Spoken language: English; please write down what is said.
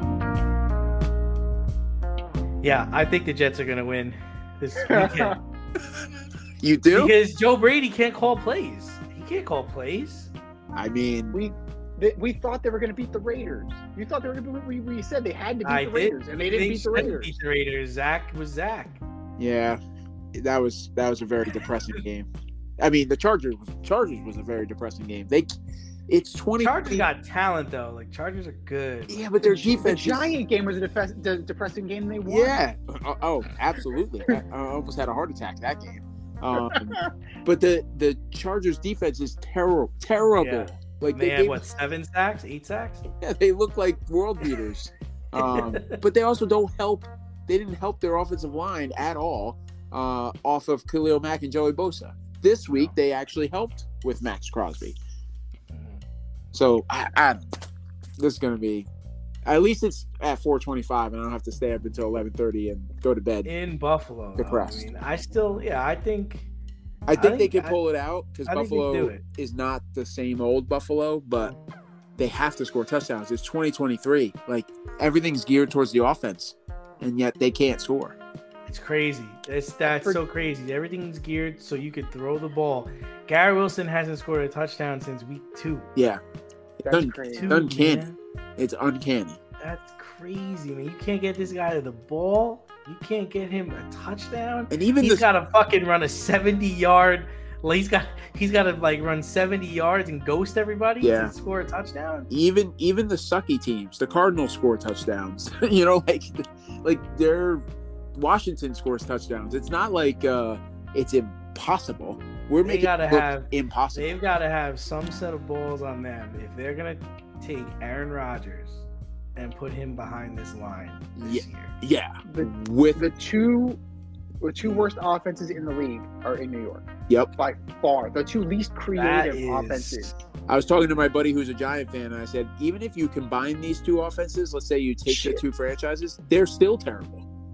Yeah, I think the Jets are going to win this weekend You do? because Joe Brady can't call plays. He can't call plays. I mean, We th- we thought they were going to beat the Raiders. You thought they were going to we, we said they had to beat I the did. Raiders, and they didn't beat the shouldn't Raiders. beat the Raiders. Zach was Zach. yeah, that was that was a very depressing game. I mean, the Chargers Chargers was a very depressing game. They, it's twenty. Chargers got talent though. Like Chargers are good. yeah, but their The defense. is- Giant game was a defe- de- depressing game. They won. Yeah. Oh, oh, absolutely. I, I almost had a heart attack that game. Um, but the the Chargers defense is terrible, terrible. Yeah. Like They they, had they, what seven sacks, eight sacks. yeah, they look like world beaters. Um, but they also don't help. They didn't help their offensive line at all uh, off of Khalil Mack and Joey Bosa. This week they actually helped with Max Crosby. So I, I don't know. this is gonna be. At least it's at 4:25, and I don't have to stay up until 11:30 and go to bed. in Buffalo. though. Depressed. I mean, I still, yeah, I think, I think, think- they can I- pull it out because I think they do Buffalo it. is not the same old Buffalo, but they have to score touchdowns. It's 2023. Like everything's geared towards the offense, and yet they can't score. It's crazy. It's that's For- so crazy. Everything's geared so you could throw the ball. Gary Wilson hasn't scored a touchdown since week two. Yeah, That's Done. crazy. Two, Uncanny. man. it's uncanny. That's crazy, man. You can't get this guy to the ball. You can't get him a touchdown. And even He's this, got to fucking run a seventy-yard. Like he's got, he's got to like run seventy yards and ghost everybody Yeah. to score a touchdown. even even the sucky teams, the Cardinals score touchdowns. you know, like like their Washington scores touchdowns. It's not like uh it's impossible. We're They making gotta it look have- impossible. They've got to have some set of balls on them if they're gonna take Aaron Rodgers and put him behind this line this year. yeah, The, with the two the two worst offenses in the league are in New York yep. by far. The two least That creative is offenses. I was talking to my buddy who's a Giant fan, and I said, even if you combine these two offenses, let's say you take Shit. the two franchises, they're still terrible.